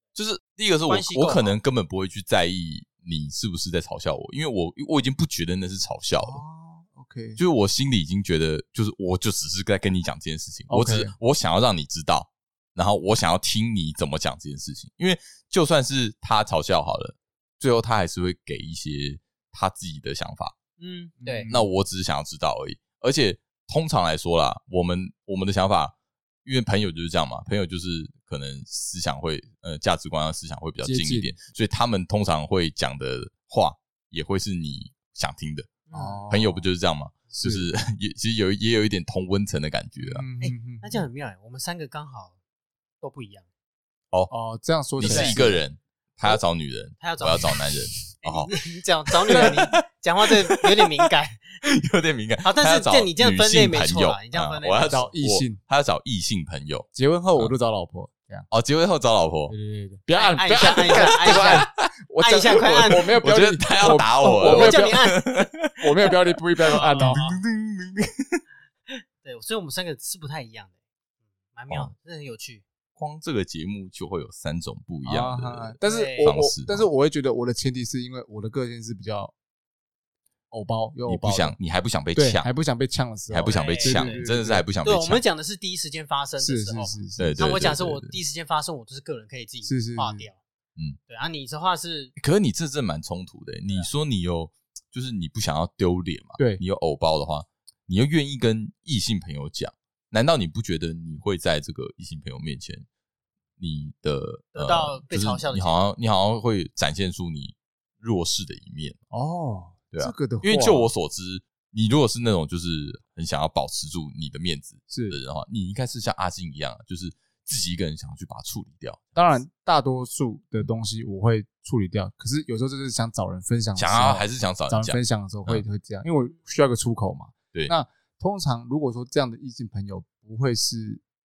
就是第一个是我关系够我好可能根本不会去在意你是不是在嘲笑我，因为我我已经不觉得那是嘲笑了。哦，OK，就是我心里已经觉得，就是我就只是在跟你讲这件事情，我 OK 只是我想要让你知道，然后我想要听你怎么讲这件事情，因为就算是他嘲笑好了，最后他还是会给一些他自己的想法，嗯，对，那我只是想要知道而已。而且通常来说啦，我们我们的想法，因为朋友就是这样嘛，朋友就是可能思想会呃价值观啊思想会比较近接近一点，所以他们通常会讲的话也会是你想听的。嗯哦朋友不就是这样吗？是就是 也其实有也有一点同温层的感觉嗯啊。哎嗯嗯那这样很妙哎，我们三个刚好都不一样。哦，这样说你起是来一个人，他要找女人，他要啊找我要找 男人，哦，哎你你讲 找女人，你讲话这有点敏感。有点敏 感。好但是他要找这样你这样分类没错啦女性朋友你这样分类啊我要没错找异性我他要找异性朋友结婚后我都找老婆，这样哦，结婚后找老婆对。对对对，不要按按啊不一哎下，要按一下，按一下，我按一下讲快按我我没有我标觉得题，他要打我了，我我没会有叫标你按。 我没有标题，不一标都按好哦。好对，所以我们三个是不太一样的，蛮妙哦，这很有趣。光这个节目就会有三种不一样的。啊但是对我方我式但是我会觉得我的前提是因为我的个性是比较偶包，有你偶包不的想，你还不想被对，呛还，不想被呛的时候，还不想被对呛对对，真的是还不想被对，我呛们。讲的是第一时间发生的哦是时是候。是是对那对我讲是对我对第一时间发生，我就是个人可以自己是是是化掉。嗯，对啊，你的话是可是你这这蛮冲突的欸。啊你说你有，就是你不想要丢脸嘛？对你有偶包的话，你又愿意跟异性朋友讲，难道你不觉得你会在这个异性朋友面前，你的呃得到被嘲笑就是的你结好像你好像会展现出你弱势的一面。哦，对啊这个的话，因为就我所知，你如果是那种就是很想要保持住你的面子是的人的话，你应该是像阿金一样，啊就是自己一个人想要去把它处理掉，当然大多数的东西我会处理掉，可是有时候就是想找人分享的时想候，要还是想找找人人讲嗯分。享的时候会会这样，因为我需要一个出口嘛。对那通常如果说这样的异性朋友不会是